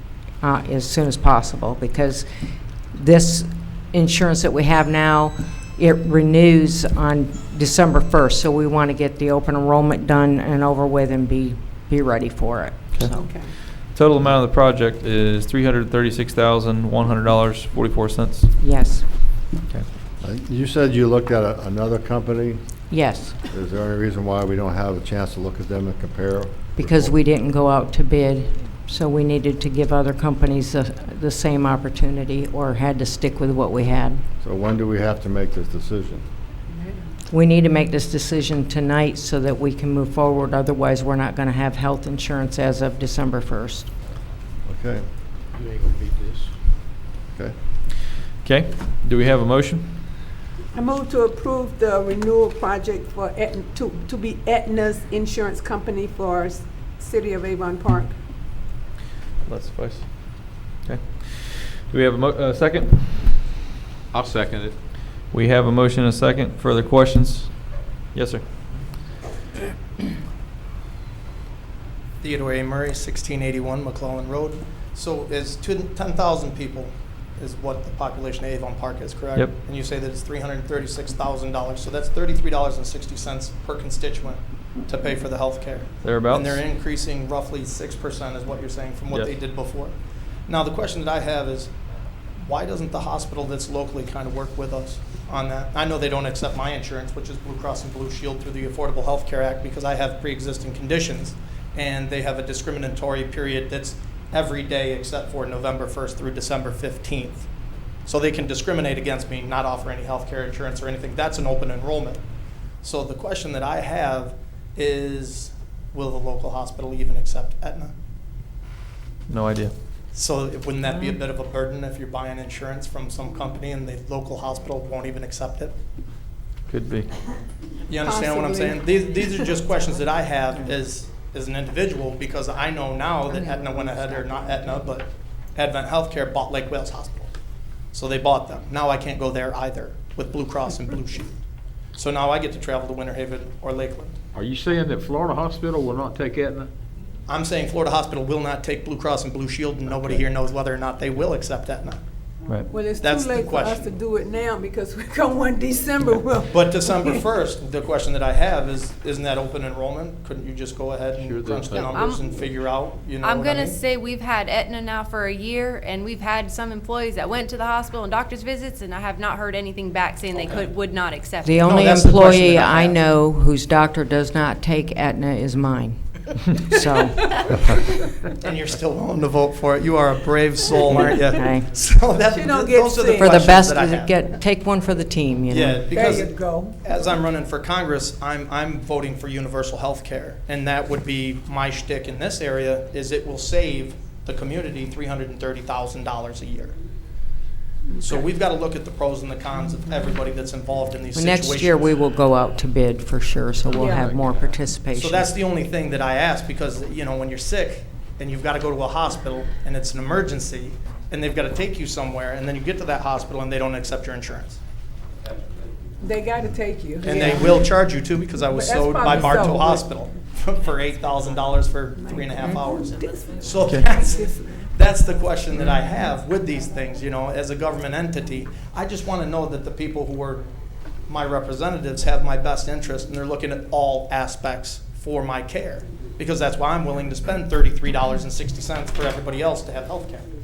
uh, as soon as possible, because this insurance that we have now, it renews on December 1st, so we want to get the open enrollment done and over with and be, be ready for it, Okay. so. Okay. Total amount of the project is three hundred thirty-six thousand, one hundred dollars, forty-four cents. Yes, Okay. Uh, You said you looked at a- another company. yes, Is there any reason why we don't have a chance to look at them and compare? because we didn't go out to bid, so we needed to give other companies the, the same opportunity or had to stick with what we had. So when do we have to make this decision? We need to make this decision tonight so that we can move forward, otherwise we're not going to have health insurance as of December 1st. Okay, You ain't gonna beat this. okay. Okay, do we have a motion? I move to approve the renewal project for, Aetna- to, to be Aetna's insurance company for s- City of Avon Park. Let's suffice. Okay. Do we have a mo, uh, second? I'll second it. We have a motion and a second. Further questions? Yes, sir. Theodore A. Murray, 1681 McClellan Road. So is two- 10,000 people is what the population of Avon Park is, correct? Yep. And you say that it's $336,000, so that's $33.60 per constituent to pay for the health care. Thereabouts. And they're increasing roughly 6% is what you're saying from what Yes. they did before. Now, the question that I have is, why doesn't the hospital that's locally kind of work with us on that? I know they don't accept my insurance, which is Blue Cross and Blue Shield through the Affordable Health Care Act, because I have pre-existing conditions, and they have a discriminatory period that's every day except for November 1st through December 15th. So they can discriminate against me, not offer any health care insurance or anything. That's an open enrollment. So the question that I have is, will the local hospital even accept Aetna? No idea. So it- wouldn't that be a bit of a burden if you're buying insurance from some company and the local hospital won't even accept it? Could be. You understand what I'm saying? Possibly. These, these are just questions that I have as, as an individual, because I know now that Aetna went ahead, or not Aetna, but Advent Healthcare bought Lake Wales Hospital. So they bought them. Now I can't go there either with Blue Cross and Blue Shield. So now I get to travel to Winter Haven or Lakeland. Are you saying that Florida Hospital will not take Aetna? I'm saying Florida Hospital will not take Blue Cross and Blue Shield, and nobody here knows whether or not they will accept Aetna. Right. Well, it's That's too the late for us question. to do it now because we come one December. Well, But December first, the question that I have is, isn't that open enrollment? Couldn't you just go ahead Sure, and crunch that's- the Yeah, numbers I'm- and figure out, you know I'm what I gonna mean? say we've had Aetna now for a year, and we've had some employees that went to the hospital and doctor's visits, and I have not heard anything back saying they could, would not accept The it. only that's the question employee that I I have. know whose doctor does not take Aetna is mine. So, And you're still willing to vote for it. You are a brave soul, aren't Okay. you? So that, She don't get those are the sick. for the questions best, that I have. get, take one for the team, you know? Yeah, There because you go. as I'm running for Congress, I'm, I'm voting for universal health care. And that would be my shtick in this area, is it will save the community three hundred and thirty thousand dollars a year. So we've got to look at the pros and the cons of everybody that's involved in these situations. Next year, we will go out to bid for sure, so we'll Yeah. have more participation. So that's the only thing that I ask, because, you know, when you're sick and you've got to go to a hospital and it's an emergency and they've got to take you somewhere and then you get to that hospital and they don't accept your insurance. They gotta take you. And yeah. they will charge you too, because I was But that's sold by probably Bartow so. Hospital for eight thousand dollars for three and a half hours. This- So that's, that's the question that I have with these things, you know, as a government entity. I just want to know that the people who are my representatives have my best interest and they're looking at all aspects for my care. Because that's why I'm willing to spend thirty-three dollars and sixty cents for everybody else to have health care.